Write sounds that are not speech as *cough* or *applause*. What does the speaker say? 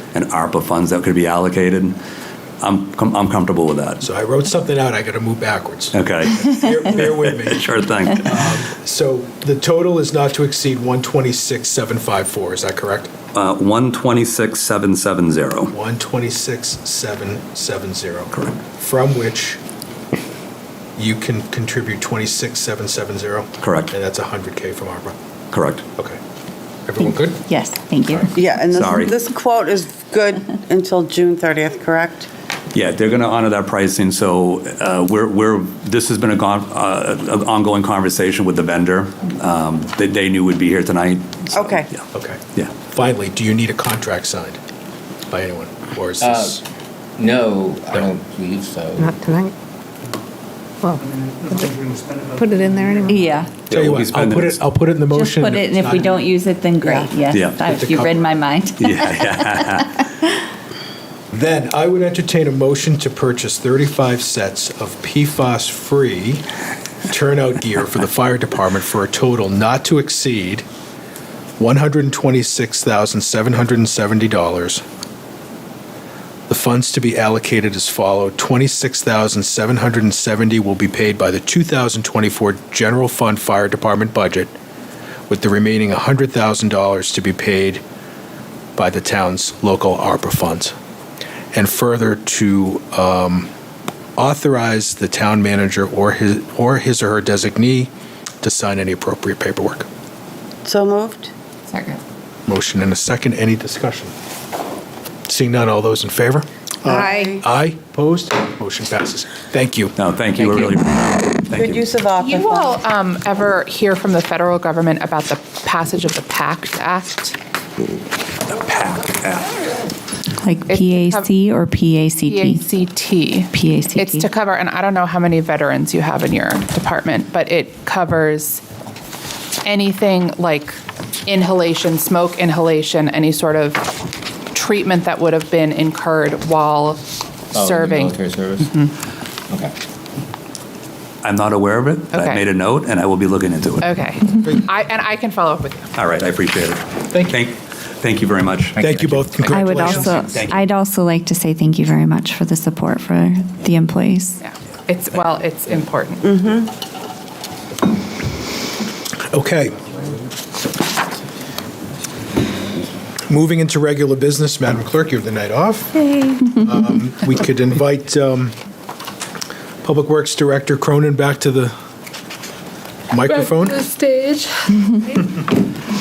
in ARPA funds that could be allocated. I'm, com- I'm comfortable with that. So I wrote something out, I got to move backwards. Okay, *laughs* Bear bear with me. sure thing. So the total is not to exceed 126,754, is that correct? Uh, one twenty-six seven seven zero. 126,770. Correct. From which you can contribute 26,770? Correct. And that's 100K from ARPA? Correct. Okay. Everyone good? Yes, thank you. Yeah, and Sorry. this- this quote is good until June 30th, correct? Yeah, they're going to honor that pricing, so uh, we're, we're, this has been a gon- uh, an ongoing conversation with the vendor um, that they knew would be here tonight. so, Okay. yeah, Okay. Yeah, *laughs* Finally, do you need a contract signed by anyone? Or is this, No, I don't believe so. Not tonight. Well, put it in there anyway. Yeah, tell we'll be you what, I'll spending put it. it, I'll put it in the just motion. put it, and if we it's not- don't use it, then great, yes. Yeah. Yeah. I- With the You read my mind. yeah, yeah. Then I would entertain a motion to purchase 35 sets of PFAS-free turnout gear for the fire department for a total not to exceed $126,770. The funds to be allocated as follow: 26770 will be paid by the 2024 General Fund Fire Department budget, with the remaining $100,000 to be paid by the town's local ARPA funds and further to um, authorize the town manager or his, or his or her designee to sign any appropriate paperwork. So moved? Second. Motion and a second, any discussion? Seeing none, all those in favor? Aye. Aye, opposed? Motion passes. Thank you. No, thank you, we really, Good thank you. use of ARPA You funds. will um, ever hear from the federal government about the passage of the PACT Act? Like It's- PAC or PACT? PACT. PACT. It's to cover, and I don't know how many veterans you have in your department, but it covers anything like inhalation, smoke inhalation, any sort of treatment that would have been incurred while Oh, the serving. Military service? Okay. I'm not aware of it, but I Okay. made a note, and I will be looking into it. Okay. I- And I can follow up with you. All right, I appreciate it. Thank you. Thank you very much. Thank you both, I would congratulations. also, I'd also like to say thank you very much for the support for the employees. Yeah. It's, well, it's important. Okay. Moving into regular business, Madam Clerk, you have the night off. Um, We could invite um, Public Works Director Cronin back to the microphone.